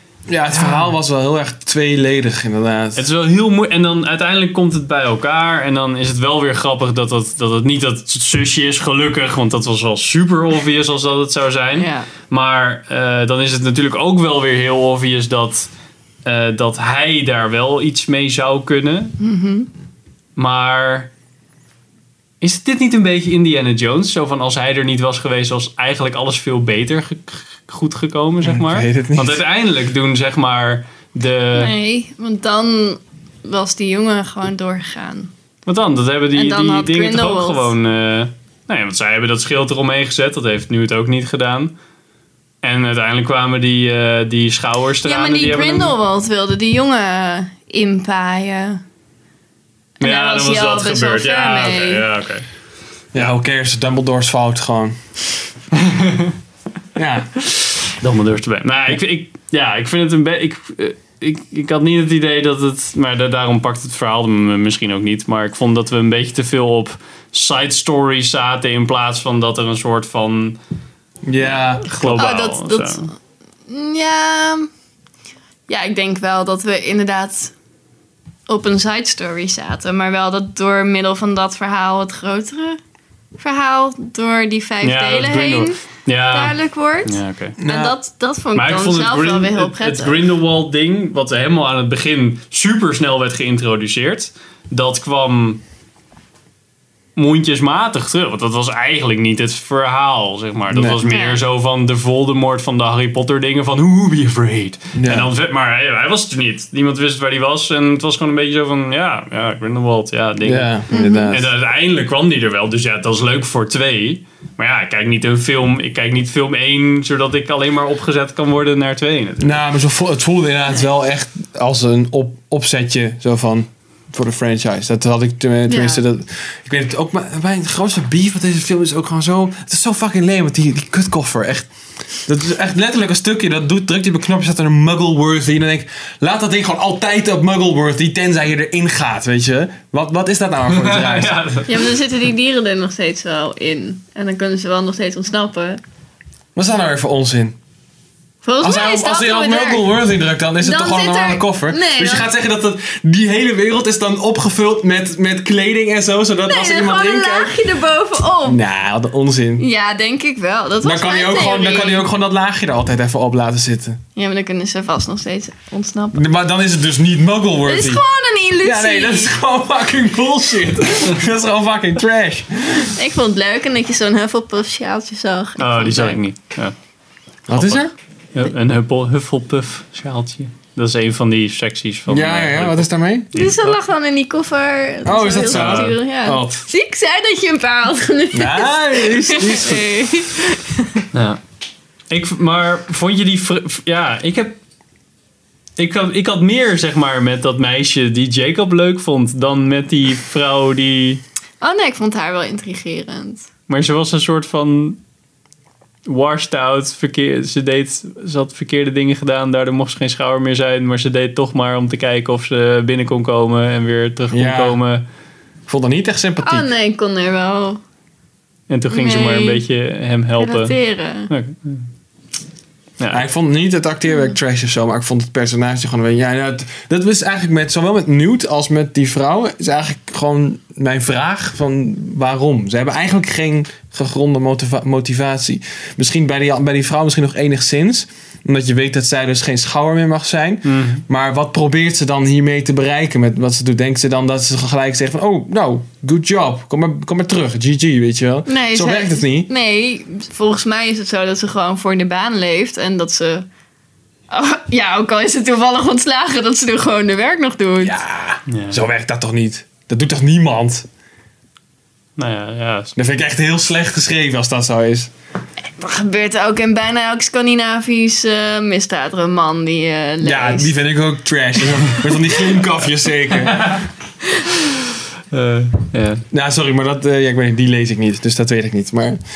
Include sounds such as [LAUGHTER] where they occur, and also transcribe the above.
Ja, het verhaal was wel heel erg tweeledig inderdaad. het is wel heel moeilijk. En dan uiteindelijk komt het bij elkaar. En dan is het wel weer grappig dat het, dat het niet dat zusje is, gelukkig. Want dat was wel super obvious als dat het zou zijn. Ja. Maar eh, dan is het natuurlijk ook wel weer heel obvious dat, eh, dat hij daar wel iets mee zou kunnen. Maar is dit niet een beetje Indiana Jones? Zo van als hij er niet was geweest, was eigenlijk alles veel beter ge- goed gekomen, zeg Ik maar. weet het niet. Want uiteindelijk doen zeg maar de. Nee, want dan was die jongen gewoon doorgegaan. Wat dan? Dat hebben En die, die dingen toch ook gewoon... eh nee, want zij hebben dat schild eromheen gezet. Dat heeft nu het ook niet gedaan. En uiteindelijk kwamen die, eh die schouwers eraan. Ja, maar die hem- Grindelwald wilde die jongen inpaaien. En Ja, dan was was dat gebeurd. Ja, oké. ja, oké. Ja, who cares? Dumbledore's fout gewoon. [LAUGHS] ja. Dumbledore erbij. Nou, ik, ik, ja, ik vind het een beetje... Ik, eh, ik, ik had niet het idee dat het... Maar da- daarom pakt het verhaal me misschien ook niet. Maar ik vond dat we een beetje te veel op side stories zaten... in plaats van dat er een soort van Ja. globaal... Oh, dat- dat-. Ja, ja, ik denk wel dat we inderdaad op een side story zaten. Maar wel dat door middel van dat verhaal het grotere verhaal door die vijf Ja, delen heen Ja, duidelijk wordt. ja oké. En Nou, dat, dat vond ik Maar ik dan vond het, zelf Grind- wel weer heel het, het prettig. Grindelwald ding, wat helemaal aan het begin super snel werd geïntroduceerd, dat kwam mondjesmatig terug. Want dat was eigenlijk niet het verhaal, zeg maar. Dat Nee. was meer Nee. zo van de Voldemort van de Harry Potter dingen van who be afraid. Ja. En dan, maar hij, hij was het er niet. Niemand wist waar hij was. En het was gewoon een beetje zo van, ja, ja Grindelwald, ja, ding. Ja, inderdaad. En uiteindelijk kwam die er wel. Dus ja, dat is leuk voor twee. Maar ja, ik kijk niet een film. Ik kijk niet film 1, zodat ik alleen maar opgezet kan worden naar 2 natuurlijk. Nou, maar zo vo- het voelde inderdaad wel echt als een op, opzetje zo van voor de franchise. Dat had ik ten- tenminste. Ja. Dat, ik weet het ook. Maar mijn grootste beef met deze film is ook gewoon zo. Het is zo fucking lame. Want die, die kutkoffer, echt. Dat is echt letterlijk een stukje. Dat doet, drukt je op een knopje, staat er een Muggleworthy. En dan denk ik, laat dat ding gewoon altijd op Muggleworthy. Tenzij je erin gaat, weet je. Wat, wat is dat nou voor [LAUGHS] iets raars? ja, maar dan zitten die dieren er nog steeds wel in. En dan kunnen ze wel nog steeds ontsnappen. Wat is dat nou weer voor onzin? Volgens Als mij hij, is als dat hij op het werkt. Muggleworthy drukt, dan is het Dan toch gewoon een er- normale koffer. Nee, dus je gaat zeggen dat het, die hele wereld is dan opgevuld met, met kleding en zo. Zodat als er Nee, iemand gewoon een in kijkt... laagje erbovenop. Nou, wat een onzin. Ja, denk ik wel. Dat was Dan kan, hij mijn ook gewoon, dan kan hij ook gewoon dat laagje er altijd even op laten zitten. Ja, maar dan kunnen ze vast nog steeds ontsnappen. Maar dan is het dus niet Het Muggleworthy. is gewoon een illusie. ja, nee, dat is gewoon fucking bullshit. [LAUGHS] dat is gewoon fucking trash. Ik vond het leuk en dat je zo'n Hufflepuff sjaaltje zag. Oh, die het zag ik niet. Ja. Wat is er? Ja, Een Hufflepuff sjaaltje. Dat is een van die secties van... Ja, ja, ja, wat is daarmee? Dus dat lag dan in die koffer. Oh, is dat heel zo? natuurlijk, Ja. Oh. Zie, ik zei dat je een paar had genoemd. Nee, die is, die is goed. Nee. [LAUGHS] Ja. Ik, maar vond je die... Ja, ik heb... Ik had, ik had meer, zeg maar, met dat meisje die Jacob leuk vond... dan met die vrouw die... Oh nee, ik vond haar wel intrigerend. Maar ze was een soort van... Washed out. Verkeer, ze, deed, ze had verkeerde dingen gedaan. Daardoor mocht ze geen schouwer meer zijn. Maar ze deed toch maar om te kijken of ze binnen kon komen... en weer terug kon Ja. komen. Ik vond dat niet echt sympathiek. Oh nee, ik kon er wel En toen ging ze maar een beetje hem helpen. relateren. Ja. Ik vond niet het acteerwerk trash of zo, maar ik vond het personage gewoon... een- Ja, nou, het- dat was eigenlijk met, zowel met Newt als met die vrouw... is eigenlijk gewoon mijn vraag van waarom. Ze hebben eigenlijk geen gegronde motiva- motivatie. Misschien bij die, bij die vrouw misschien nog enigszins... omdat je weet dat zij dus geen schouwer meer mag zijn. Mhm. Maar wat probeert ze dan hiermee te bereiken met wat ze doet? Denkt ze dan dat ze gelijk zegt van... oh, nou, good job, kom maar, kom maar terug, GG, weet je wel? Nee, Zo werkt het niet. Nee, volgens mij is het zo dat ze gewoon voor de baan leeft. En dat ze Oh, ja, ook al is het toevallig ontslagen dat ze er gewoon de werk nog doet. Ja, Ja. zo werkt dat toch niet? Dat doet toch niemand? Nou ja, ja. Dat vind ik echt heel slecht geschreven als dat zo is. Dat gebeurt ook in bijna elk Scandinavisch eh misdaadroman die je leest. Ja, die vind ik ook trash. Met van die glimkafjes zeker. [LAUGHS] Eh, ja. Nou, sorry, maar dat, eh, ja, ik weet die lees ik niet. Dus dat weet ik niet. Maar